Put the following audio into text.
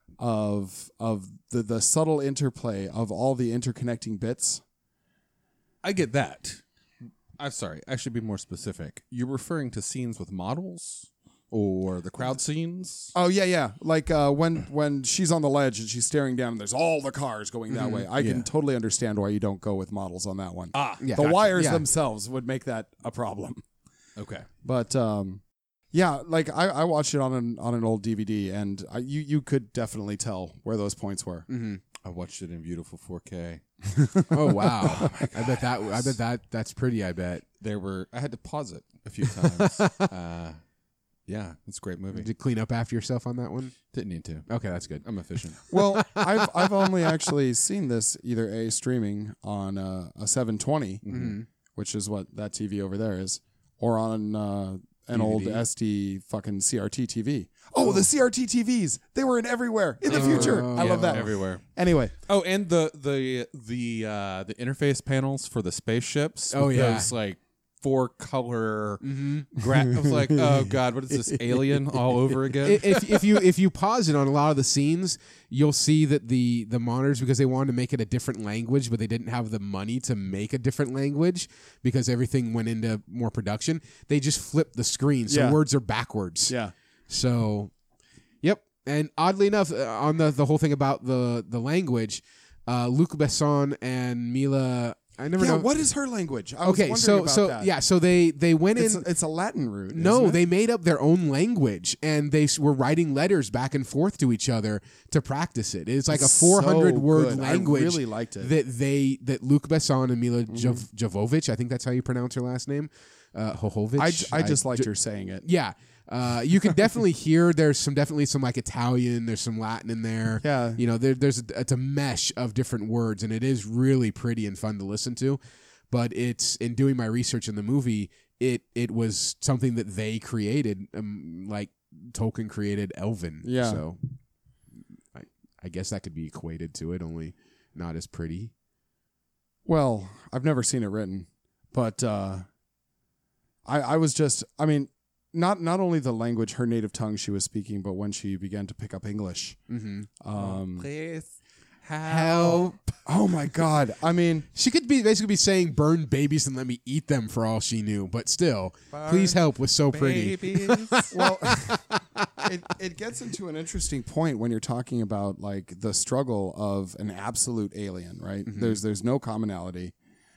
of of the the subtle interplay of all the interconnecting bits. I get that. I'm sorry. I should be more specific. You're referring to scenes with models or the crowd scenes? Oh yeah, yeah. Like uh, when when she's on the ledge and she's staring down, and there's all the cars going that way. I can totally understand why you don't go with models on that one. Ah, the wires Yeah. themselves would make that a problem. okay. But um, yeah, like I, I watched it on an on an old DVD, and I, you you could definitely tell where those points were. I watched it in beautiful 4K. Oh wow! I bet that. I bet that. That's pretty. I bet. There were I had to pause it a few times. uh, yeah, it's a great movie. Did you clean up after yourself on that one? Didn't need to. Okay, that's good. I'm efficient. Well, I've I've only actually seen this either a streaming on uh, a 720, Mm-hmm. which is what that TV over there is, or on uh, an old SD fucking CRT TV. Oh, the CRT TVs! They were in everywhere Oh, in the future. I love that. everywhere. Anyway, Oh, and the the the uh, the interface panels for the spaceships. Oh, with yeah. Mm-hmm. those like four color. Gra- I was like, oh god, what is this alien all over again? I- if, if you if you pause it on a lot of the scenes, you'll see that the the monitors because they wanted to make it a different language, but they didn't have the money to make a different language because everything went into more production. They just flipped the screen, so Yeah. words are backwards. yeah, So, yep. And oddly enough, uh, on the the whole thing about the the language, uh, Luc Besson and Mila, I never yeah. know. What is her language? I was okay, wondering so about so that. yeah, so they they went It's, in. it's a Latin root. No, isn't it? they made up their own language and they s- were writing letters back and forth to each other to practice it. It's like a So 400 word good. I language. really liked it. Mm-hmm. That they that Luke Besson and Mila Jov- Jovovich, I think that's how you pronounce her last name, uh, Hohovich. I, j- I just liked her saying it. yeah. Uh, you can definitely hear there's some definitely some like Italian, there's some Latin in there. Yeah. you know, there, there's a, it's a mesh of different words, and it is really pretty and fun to listen to. But it's in doing my research in the movie, it it was something that they created, um, like Tolkien created Elvin. Yeah. so I I guess that could be equated to it, only not as pretty. Well, I've never seen it written, but uh, I, I was just, I mean, not not only the language, her native tongue she was speaking, but when she began to pick up English. Mm-hmm. Um, Please Help. oh my God! I mean, She could be basically be saying burn babies and let me eat them for all she knew, but still, please help was so pretty. well, it, it gets into an interesting point when you're talking about like the struggle of an absolute alien, right? There's there's no commonality